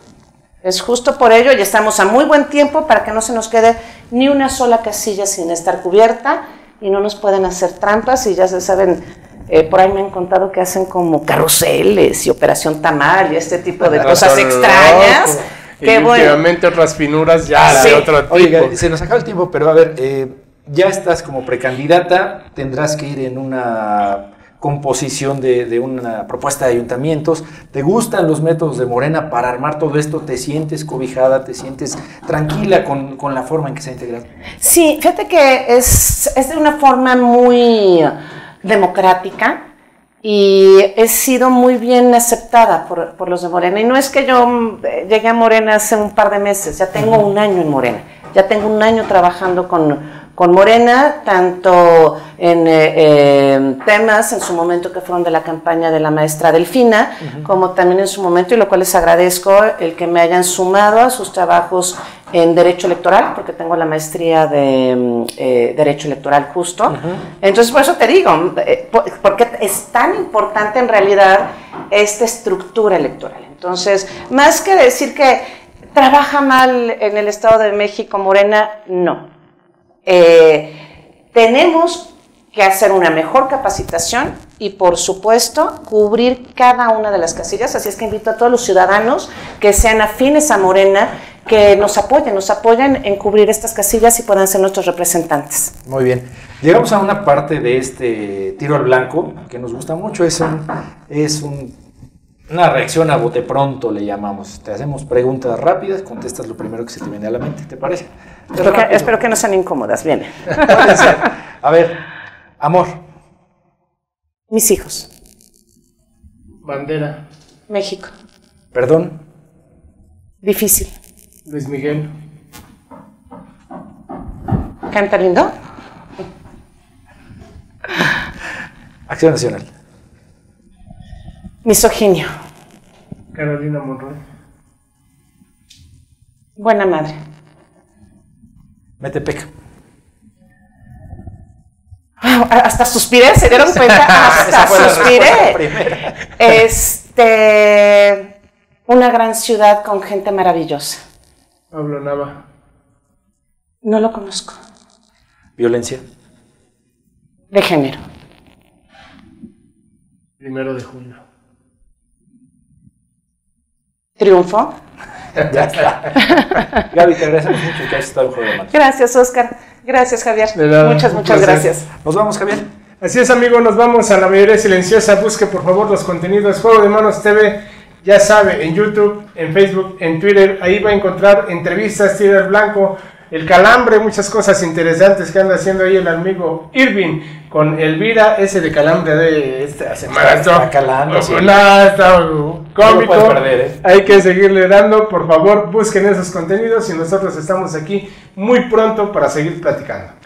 Es justo por ello y estamos a muy buen tiempo para que no se nos quede ni una sola casilla sin estar cubierta y no nos pueden hacer trampas y ya se saben, eh, por ahí me han contado que hacen como carruseles y operación tamal y este tipo de cosas extrañas. Y últimamente otras finuras ya de otro tipo. Oiga, se nos acaba el tiempo, pero a ver, eh, ya estás como precandidata, tendrás que ir en una composición de, una propuesta de ayuntamientos. ¿Te gustan los métodos de Morena para armar todo esto? ¿Te sientes cobijada? ¿Te sientes tranquila con, la forma en que se ha integrado? Sí, fíjate que es, es de una forma muy democrática y he sido muy bien aceptada por, por, los de Morena. Y no es que yo eh, llegué a Morena hace un par de meses, ya tengo un año en Morena, ya tengo un año trabajando con, con Morena, tanto en eh, eh, temas en su momento que fueron de la campaña de la maestra Delfina, como también en su momento, y lo cual les agradezco el que me hayan sumado a sus trabajos en Derecho Electoral, porque tengo la maestría de mm, eh, Derecho Electoral justo. Entonces, por eso te digo, porque es tan importante en realidad esta estructura electoral. Entonces, más que decir que trabaja mal en el Estado de México Morena, no eh, tenemos que hacer una mejor capacitación y por supuesto cubrir cada una de las casillas. Así es que invito a todos los ciudadanos que sean afines a Morena, que nos apoyen, nos apoyen en cubrir estas casillas y puedan ser nuestros representantes. Muy bien. Llegamos a una parte de este tiro al blanco que nos gusta mucho. Es es un una reacción a bote pronto le llamamos. Te hacemos preguntas rápidas, contestas lo primero que se te viene a la mente, ¿te parece? Espero que, no sean incómodas, viene. A ver, amor. Mis hijos. Bandera. México. Perdón. Difícil. Luis Miguel. ¿Canta lindo? Acción Nacional. Misoginio. Carolina Monroy. Buena madre. Metepec. hasta suspiré, ¿se dieron cuenta? Hasta suspiré. Este, una gran ciudad con gente maravillosa. Pablo Nava. No lo conozco. Violencia. De género. Primero de junio. Triunfo. Gaby, te agradecemos mucho que hayas estado en Juego de Manos. Gracias, Oscar. Gracias, Javier. muchas, muchas gracias. Nos vamos, Javier. Así es, amigo, nos vamos a la mayoría silenciosa. Busque, por favor, los contenidos Juego de Manos TV. Ya sabe, en YouTube, en Facebook, en Twitter, ahí va a encontrar entrevistas, Twitter Blanco, el calambre, muchas cosas interesantes que anda haciendo ahí el amigo Irving con Elvira, ese de calambre de esta semana. Está calando, sí. está cómico. perder, ¿eh? Hay que seguirle dando, por favor, busquen esos contenidos y nosotros estamos aquí muy pronto para seguir platicando.